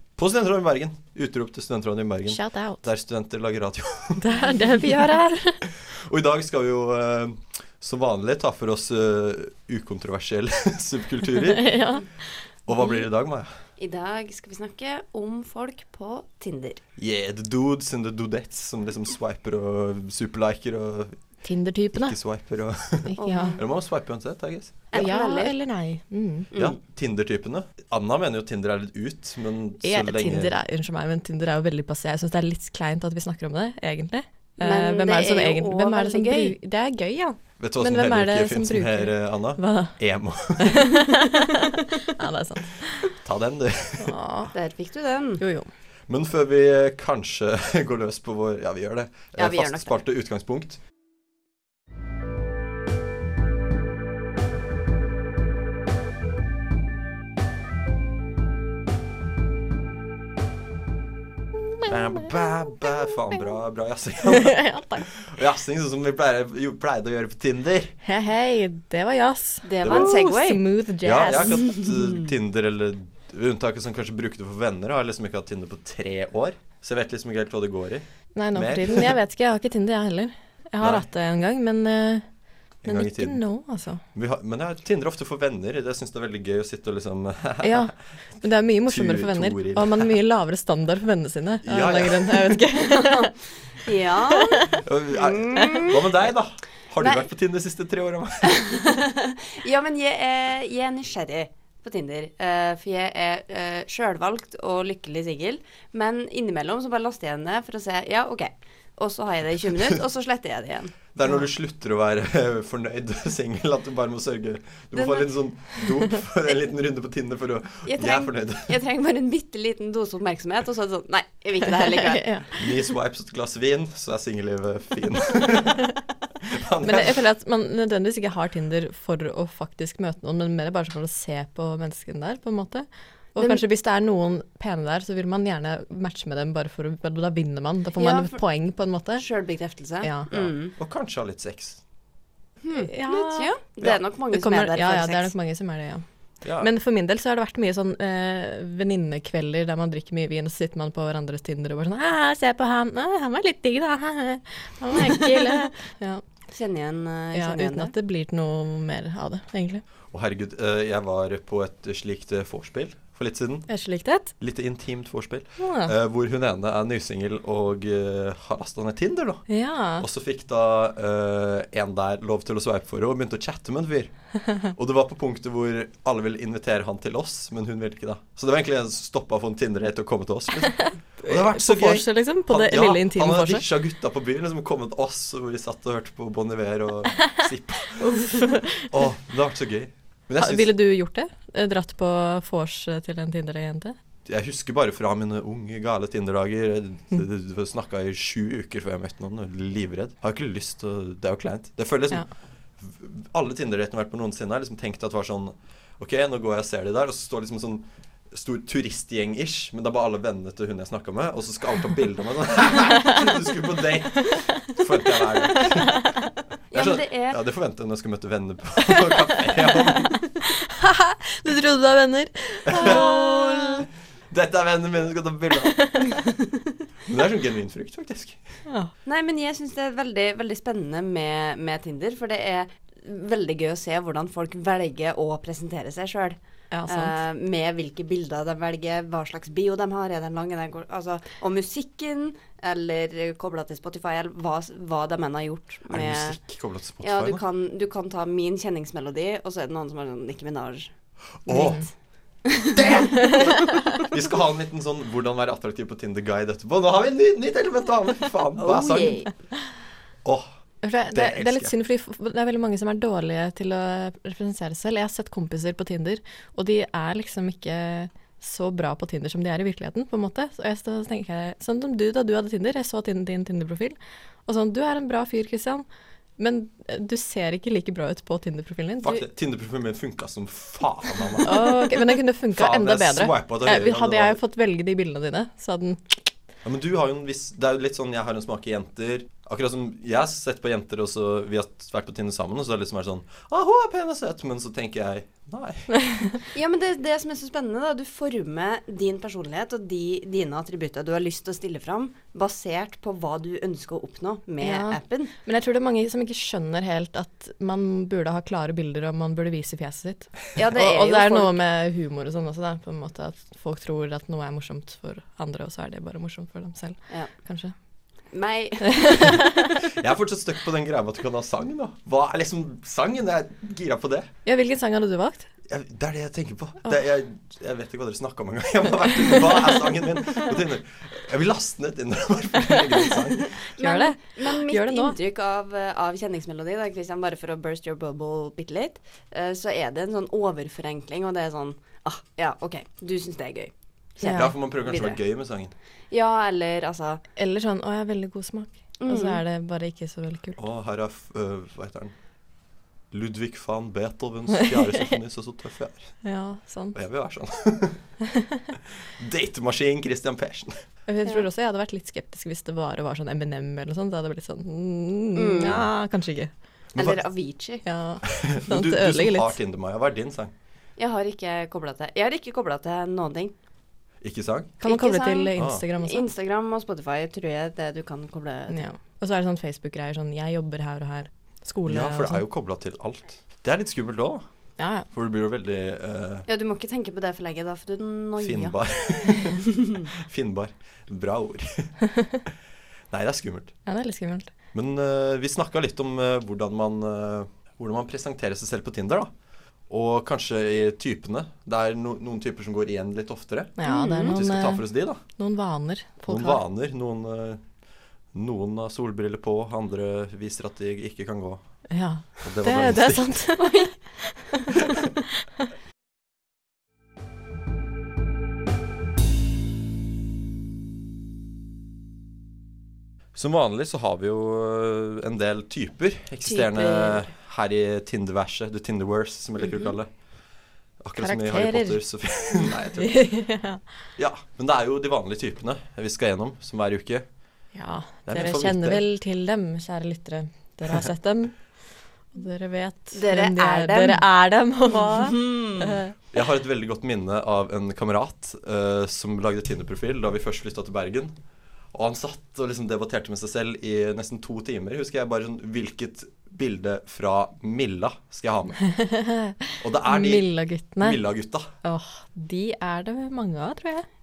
På Studentradioen i Bergen. Utrop til Studentradioen i Bergen. Shout out. Der studenter lager radio. Det er det vi gjør her. Og i dag skal vi jo eh, som vanlig ta for oss eh, ukontroversielle subkulturer. ja. Og hva blir det i dag, Maja? I dag skal vi snakke om folk på Tinder. Yeah, the dudes and the dudettes som liksom swiper og superliker og Tinder-typene. ikke swiper og Ja. Eller man swiper uansett, I guess. Enten ja eller. eller nei. Mm. Ja, Tinder-typene. Anna mener jo Tinder er litt ut, men så Ja, lenge Tinder er, unnskyld meg, men Tinder er jo veldig passé. Jeg syns det er litt kleint at vi snakker om det, egentlig. Eh, Men hvem det er det som er jo egentlig også hvem er det som veldig bru- Det er gøy, ja. Vet du hva Men som hvem er heller det ikke som fins mer, bruker- eh, Anna? Hva da? Emo. Ja, det er sant. Ta den, du. Der fikk du den. Jo, jo. Men før vi eh, kanskje går løs på vår Ja, vi gjør det. Ja, vi gjør nok det. Fastsparte utgangspunkt. Ba, ba, ba. Faen, bra, bra jazzing. ja, takk. Jazzing sånn som vi pleier, jo, pleide å gjøre på Tinder. Hei, hei. Det var jazz. Det var en Segway. Smooth jazz. Ja, jeg har ikke hatt eh, Tinder eller unntaket som kanskje bruker det for venner. Jeg har liksom ikke hatt Tinder på tre år, så jeg vet liksom ikke helt hva det går i. Nei, nå Mer? for tiden. Jeg vet ikke, jeg har ikke Tinder, jeg heller. Jeg har Nei. hatt det en gang, men, eh, En men gang i ikke tiden. nå, altså. Vi har, men jeg har- Tinder er ofte for venner. Det syns jeg er veldig gøy å sitte og liksom Ja, men det er mye morsommere for venner. Tutorial. Og man har mye lavere standard for vennene sine. av en Ja, ja. eller annen grunn. Jeg vet ikke. Ja. Mm. Hva med deg, da? Har du Nei. vært på Tinder de siste tre åra? ja, men jeg er, jeg er nysgjerrig på Tinder. eh, for jeg er uh, sjølvalgt og lykkelig singel. Men innimellom så bare laster jeg henne for å se. Ja, OK. Og så har jeg det i 20 minutter, og så sletter jeg det igjen. Det er når du slutter å være eh, fornøyd singel at du bare må sørge Du må Den få er- litt sånn dop for en liten runde på Tinder for å Jeg Jeg er trenger, fornøyd. jeg trenger bare en bitte liten dose oppmerksomhet, og så er det sånn Nei, jeg vil ikke det her likevel. Ja. Ni swipes og et glass vin, så er singellivet fin. Men Men jeg- jeg føler at man nødvendigvis ikke har Tinder for å faktisk møte noen, men mer bare for å se på menneskene der, på en måte. Og Men- kanskje hvis det er noen pene der, så vil man gjerne matche med dem bare for å for Da vinner man. Da får Ja, man for- poeng, på en måte. Sjølbekreftelse. Ja. Mm. Og kanskje ha litt sex. Ja. Hmm. Litt, ja. Det er nok mange Det kommer, som er der ja, for ja, det er nok sex. mange som er det, ja. Ja. Men for min del så har det vært mye sånn eh, venninnekvelder der man drikker mye vin, og så sitter man på hverandres Tinder og bare sånn «Ah, 'Se på han. Ah, han var litt digg, da. Ah, Han var ekkel.' eh.» ja, Kjenner igjen, eh, ja, kjenner igjen uten det. at det blir til noe mer av det, egentlig. Og herregud, eh, jeg var på et slikt eh, vorspiel for litt siden. Er slikt et? Litt intimt vorspiel. Ah. eh, hvor hun ene er nysingel og eh, har lasta ned Tinder, da. Ja. Og så fikk da eh, en der lov til å sveipe for henne og begynte å chatte med en fyr. Og det var på punktet hvor alle ville invitere han til oss, men hun ville ikke da. Så det var egentlig en som stoppa for en Tinder-date og komme til oss. Liksom. Og det har vært så på gøy. vorset, liksom? På det Han- lille intime Han hadde vorset? ditcha gutta på byen, liksom kommet til oss, og vi satt og hørte på Bon Iver og Zipp. Å, det har vært så gøy. Men Ah, jeg, Ville syns, du gjort det? Eh, Dratt på vors eh, til en Tinder-jente? jeg husker bare fra mine unge, gale Tinder-dager. Snakka i sju uker før jeg møtte noen. og Livredd. Har ikke lyst til å Det er jo kleint. Det føles Ja. som Alle Tinder-datene jeg har vært på noensinne, har liksom tenkt at det var sånn Ok, nå går jeg og ser de der, og så står liksom sånn stor turistgjeng-ish, men det er bare alle vennene til hun jeg snakka med, og så skal alle ta bilde av meg sånn Du skulle på date! Følte jeg hver gang. Ja, men det Altså- er Ja, det forventer jeg når jeg skal møte venner på kafé. Du trodde du var venner? Lol. Dette er vennene mine, skal ta bilde av. Men det er sånn genuin frykt, faktisk. Ja. Nei, men jeg syns det er veldig, veldig spennende med, med Tinder, for det er veldig gøy å se hvordan folk velger å presentere seg sjøl. ja, Eh, sant. med hvilke bilder de velger, hva slags bio de har, er den lang, er den kort altså, Og musikken, eller kobla til Spotify, eller hva, hva de enn har gjort Er det med musikk kobla til Spotify? ja, du da? kan, du kan ta min kjenningsmelodi, og så er det noen som har sånn Nicki Minaj. Å, vi skal ha en liten sånn 'hvordan være attraktiv på Tinder-guide' etterpå. Nå har vi et ny, nytt element! da, men Faen, hva er sangen? Oh, yeah. Åh, For Det, det, Det det er litt elsker synd, fordi f- det er veldig mange som er dårlige til å representere seg selv. Jeg har sett kompiser på Tinder, og de er liksom ikke så bra på Tinder som de er i virkeligheten, på en måte. Så jeg stod, og tenker jeg, sånn som du da du hadde Tinder, jeg så Tinder, din Tinder-profil, og sånn, du er en bra fyr, Kristian. Men eh, du ser ikke like bra ut på Tinder-profilen din. Fuck Du, det. Tinder-profilen min funka som faen, mamma. Å, ok, men den kunne funka Faen, enda jeg bedre. swipet til Eh, høyre, men hadde det jeg var- fått velge de bildene dine, så hadde den Ja, men du har jo en viss Det er jo litt sånn jeg har en smak i jenter. Akkurat som jeg har sett på jenter, og så vi har vært på Tinder sammen, og så har det liksom vært sånn Å, hun er pen og søt. Men så tenker jeg nei. Ja, men det, det som er så spennende, da, du former din personlighet og de, dine attributter du har lyst til å stille fram, basert på hva du ønsker å oppnå med Ja. appen. Men jeg tror det er mange som ikke skjønner helt at man burde ha klare bilder og man burde vise fjeset sitt. Ja, det er og, og det er jo folk noe med humor og sånn også, da. På en måte at folk tror at noe er morsomt for andre, og så er det bare morsomt for dem selv, ja. kanskje. Meg Jeg er fortsatt stuck på den greia med at du kan ha sang, da. Hva er liksom sangen? Jeg er gira på det. Ja, hvilken sang hadde du valgt? Jeg, det er det jeg tenker på. Det, jeg, jeg vet ikke hva dere snakka om engang. Jeg må ha vært ute. Hva er sangen min? på Tinder? Jeg vil laste ned Tinder. bare for min egen sang. Gjør det. Men, men mitt Gjør det nå. inntrykk av, eh, av kjenningsmelodi, da, Christian, bare for å burst your bubble bitte litt, eh, så er det en sånn overforenkling, og det er sånn ah, Ja, OK, du syns det er gøy. Ja. Ja, for man prøver kanskje å være gøy med sangen. Ja, eller altså Eller sånn 'Å, jeg har veldig god smak', og Mm. så er det bare ikke så veldig kult. Å, her er f- øh, Hva heter den? Ludvig van Beethovens fjerde symfoni. Så så tøff jeg er. Ja, sant. Og jeg vil være sånn. Datemaskin Christian Persen. Og Jeg tror Ja. også jeg hadde vært litt skeptisk hvis det bare var sånn Eminem eller noe sånt. Da hadde det blitt sånn mm, Mm. Ja, kanskje ikke. Men hva- Eller Avicii. Ja, Men sant, du, du det som ødelegger har litt. Tinder, Maja, hva er din sang? Jeg har ikke kobla til Jeg har ikke kobla til noen ting. Ikke sang? Kan man Ikke koble sant? til Instagram også? Instagram og Spotify tror jeg det du kan koble til. Ja. Og så er det sånn Facebook-greier sånn 'jeg jobber her og her', skole Ja, for det og er sånn. jo kobla til alt. Det er litt skummelt òg, Ja, ja. for du blir jo veldig øh, Ja, du må ikke tenke på det for lenge, da, for du noier. Finnbar. Finnbar. Bra ord. Nei, det er skummelt. ja, det er litt skummelt. Men eh, vi snakka litt om eh, hvordan, man, eh, hvordan man presenterer seg selv på Tinder. da. Og kanskje i typene. Det er no noen typer som går igjen litt oftere. Ja, Mm. det er At vi noen, skal ta eh, for oss de, da. noen vaner folk Noen har. vaner. Noen, eh, noen har solbriller på, andre viser at de ikke kan gå. Ja, Og det, var bare en det er stikk. sant. Som vanlig så har vi jo eh, en del typer eksisterende Typer. her i Tinderverset. The Tinderverse, som jeg liker å kalle det. Akkurat som i Harry Mhm. Karakterer. Potter. Så fin- Nei, jeg tror ja. Ja, men det er jo de vanlige typene vi skal gjennom, som hver uke. ja, Det er min dere favoritt, kjenner det. vel til dem, kjære lyttere. Dere har sett dem. Og dere vet Dere hvem de er dem. Dere er dem, og hva? Eh, Jeg har et veldig godt minne av en kamerat eh, som lagde Tinder-profil da vi først flytta til Bergen. Og han satt og liksom debatterte med seg selv i nesten to timer. Husker jeg bare sånn Hvilket bilde fra Milla skal jeg ha med? Og det er de Milla-guttene. Milla-gutta. Åh, de er det mange av, tror jeg.